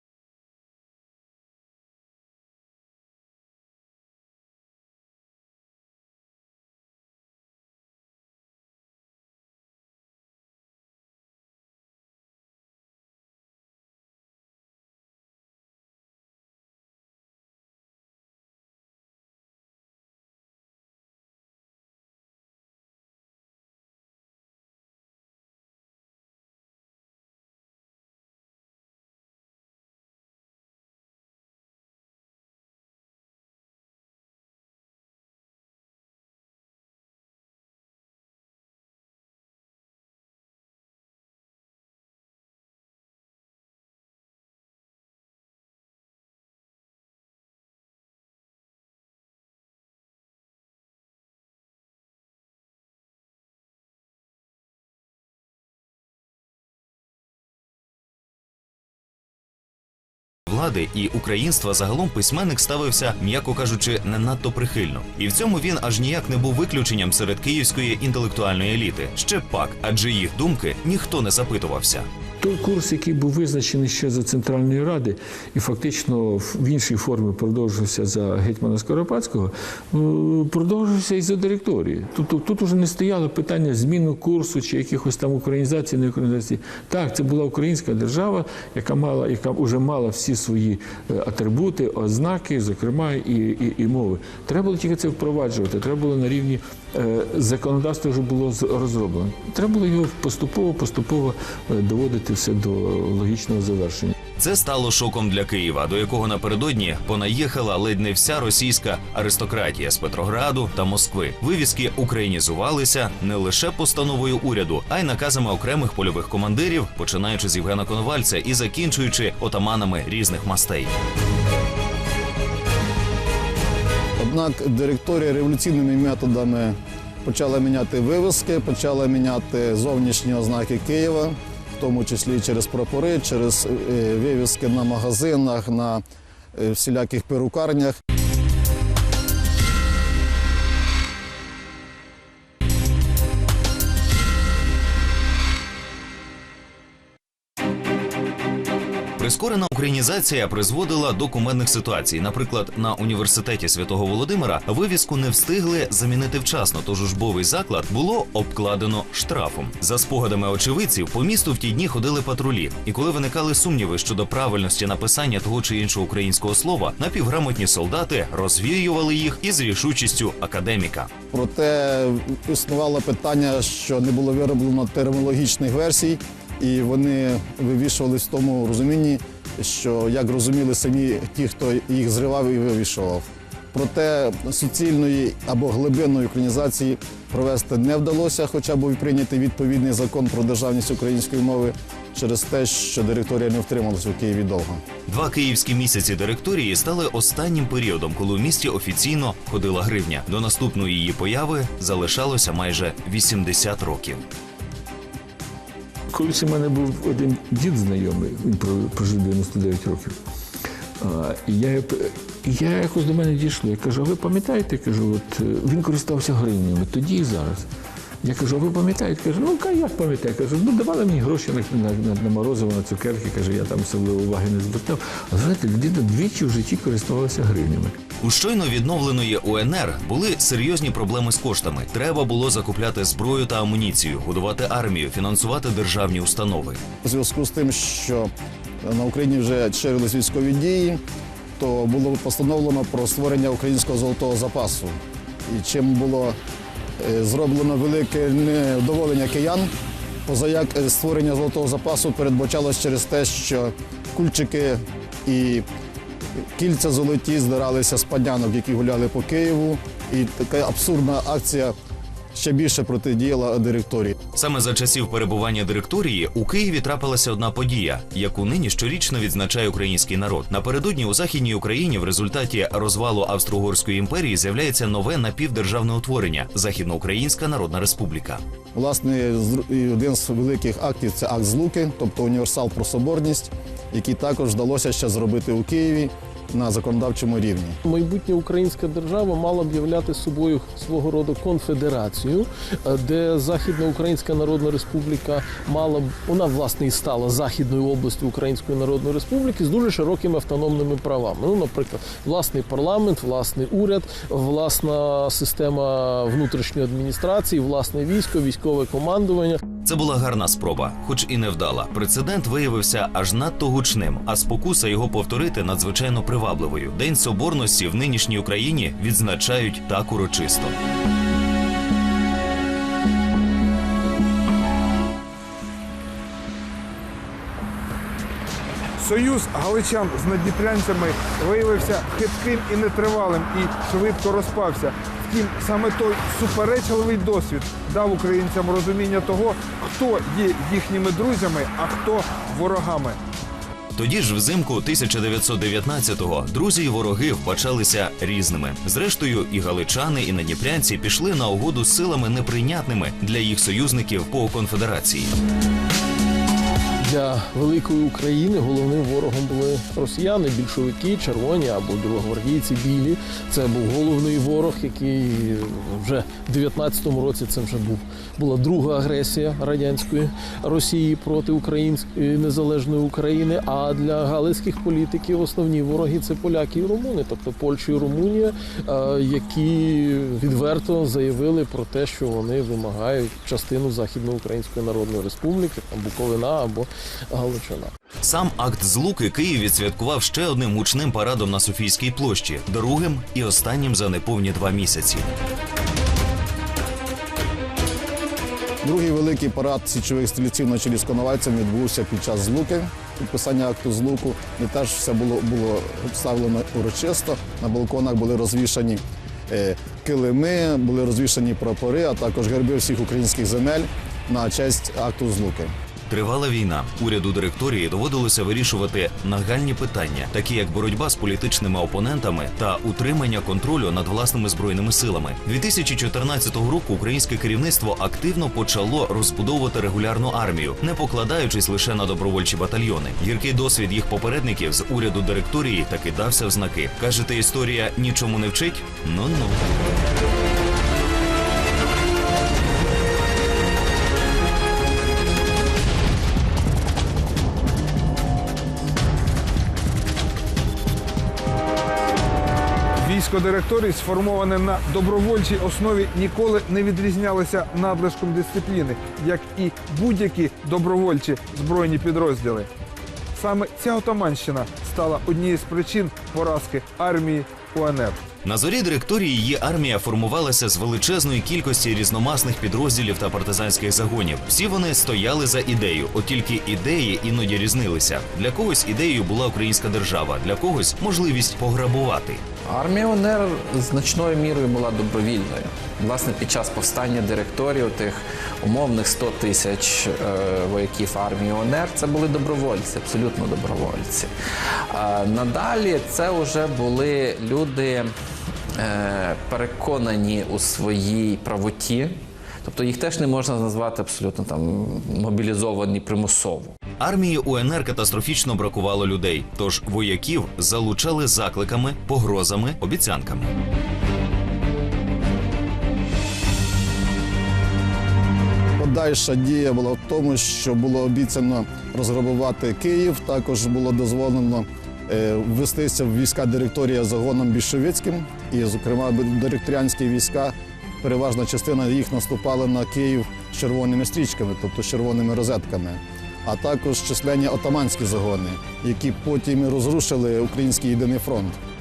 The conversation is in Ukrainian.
влади і українства загалом письменник ставився, м'яко кажучи, не надто прихильно. І в цьому він аж ніяк не був виключенням серед київської інтелектуальної еліти. Ще пак, адже їх думки ніхто не запитувався. Той курс, який був визначений ще за Центральної Ради, і фактично в іншій формі продовжився за гетьмана Скоропадського, е, продовжився і за директорії. Тобто тут уже не стояло питання зміни курсу чи якихось там українізації, не українізації. Так, це була українська держава, яка мала, яка вже мала всі свої е, атрибути, ознаки, зокрема і, і, і мови. Треба було тільки це впроваджувати. Треба було на рівні е, законодавства вже було розроблено. Треба було його поступово, поступово е, доводити все до логічного завершення. Це стало шоком для Києва, до якого напередодні понаїхала ледь не вся російська аристократія з Петрограду та Москви. Вивіски українізувалися не лише постановою уряду, а й наказами окремих польових командирів, починаючи з Євгена Коновальця і закінчуючи отаманами різних мастей. Однак директорія революційними методами почала міняти вивіски, почала міняти зовнішні ознаки Києва, в тому числі через прапори, через е, вивіски на магазинах, на е, всіляких перукарнях. Прискорена українізація призводила до кумедних ситуацій. Наприклад, на університеті святого Володимира вивіску не встигли замінити вчасно, тож учбовий заклад було обкладено штрафом. За спогадами очевидців, по місту в ті дні ходили патрулі, і коли виникали сумніви щодо правильності написання того чи іншого українського слова, напівграмотні солдати розвіювали їх із рішучістю академіка. Проте існувало питання, що не було вироблено термінологічних версій, і вони вивішувались в тому розумінні, що як розуміли самі ті, хто їх зривав і вивішував. Проте суцільної або глибинної українізації провести не вдалося, хоча був прийнятий відповідний закон про державність української мови через те, що директорія не втрималася у Києві довго. Два київські місяці директорії стали останнім періодом, коли у місті офіційно ходила гривня. До наступної її появи залишалося майже 80 років. Колись у мене був один дід знайомий, він прожив 99 років. А, і я, я якось до мене дійшло. Я кажу, а ви пам'ятаєте? Кажу, от е, він користався гривнями тоді і зараз. Я кажу, а ви пам'ятаєте? Каже, ну як пам'ятаю? Кажу, ну давали мені гроші на, на, на, на морозиво, на цукерки. Каже, я там особливо уваги не звертав. Але знаєте, людина двічі в житті користувалася гривнями. У щойно відновленої УНР були серйозні проблеми з коштами. Треба було закупляти зброю та амуніцію, годувати армію, фінансувати державні установи. У зв'язку з тим, що на Україні вже чирились військові дії, то було постановлено про створення українського золотого запасу. І чим було е, зроблено велике невдоволення киян, позаяк е, створення золотого запасу передбачалось через те, що кульчики і кільця золоті здиралися з падянок, які гуляли по Києву. І така абсурдна акція ще більше протидіяла директорії. Саме за часів перебування директорії у Києві трапилася одна подія, яку нині щорічно відзначає український народ. Напередодні у західній Україні в результаті розвалу Австро-Угорської імперії з'являється нове напівдержавне утворення Західноукраїнська Народна Республіка. Власне, один з великих актів це акт злуки, тобто універсал про соборність, який також вдалося ще зробити у Києві на законодавчому рівні. Майбутня українська держава мала б являти собою свого роду конфедерацію, е, де Західноукраїнська Народна Республіка мала б вона власне і стала західною областю Української Народної Республіки з дуже широкими автономними правами. Ну, наприклад, власний парламент, власний уряд, власна система внутрішньої адміністрації, власне військо, військове командування. Це була гарна спроба, хоч і невдала. Прецедент виявився аж надто гучним, а спокуса його повторити надзвичайно привабливою. День соборності в нинішній Україні відзначають так урочисто. Союз галичан з надніпрянцями виявився хитким і нетривалим і швидко розпався. Втім, саме той суперечливий досвід дав українцям розуміння того, хто є їхніми друзями, а хто ворогами. Тоді ж, взимку 1919-го, друзі і вороги вбачалися різними. Зрештою, і галичани, і надніпрянці пішли на угоду з силами неприйнятними для їх союзників по конфедерації. Для великої України головним ворогом були росіяни, більшовики, червоні або білогвардійці, білі. Це був головний ворог, який вже в 19-му році це вже був була друга агресія радянської Росії проти української незалежної України. А для галицьких політиків основні вороги це поляки і румуни, тобто Польща і Румунія, які відверто заявили про те, що вони вимагають частину Західноукраїнської Народної Республіки, там Буковина або Галичина. Сам акт злуки Київ відсвяткував ще одним гучним парадом на Софійській площі, другим і останнім за неповні два місяці. Другий великий парад січових стрільців на чолі з коновальцем відбувся під час злуки, підписання акту злуку. І теж все було, було обставлено урочисто. На балконах були розвішані е, килими, були розвішані прапори, а також герби всіх українських земель на честь акту злуки. Тривала війна. Уряду директорії доводилося вирішувати нагальні питання, такі як боротьба з політичними опонентами та утримання контролю над власними збройними силами. 2014 року українське керівництво активно почало розбудовувати регулярну армію, не покладаючись лише на добровольчі батальйони. Гіркий досвід їх попередників з уряду директорії таки дався в знаки. Кажете, історія нічому не вчить? Ну ну. Військо директорій, сформоване на добровольчій основі, ніколи не відрізнялося надлишком дисципліни, як і будь-які добровольчі збройні підрозділи. Саме ця отаманщина стала однією з причин поразки армії УНР. На зорі директорії її армія формувалася з величезної кількості різномасних підрозділів та партизанських загонів. Всі вони стояли за ідею, от тільки ідеї іноді різнилися. Для когось ідеєю була українська держава, для когось можливість пограбувати. Армія УНР значною мірою була добровільною. Власне, під час повстання директорів тих умовних 100 тисяч е, вояків армії УНР це були добровольці, абсолютно добровольці. А надалі це вже були люди е, переконані у своїй правоті. Тобто їх теж не можна назвати абсолютно там мобілізовані примусово. Армії УНР катастрофічно бракувало людей, тож вояків залучали закликами, погрозами, обіцянками. Подальша дія була в тому, що було обіцяно розграбувати Київ. Також було дозволено е, ввестися в війська директорія загоном більшовицьким. І, зокрема, директоріанські війська, переважна частина їх наступала на Київ з червоними стрічками, тобто з червоними розетками. А також численні отаманські загони, які потім розрушили Український єдиний фронт.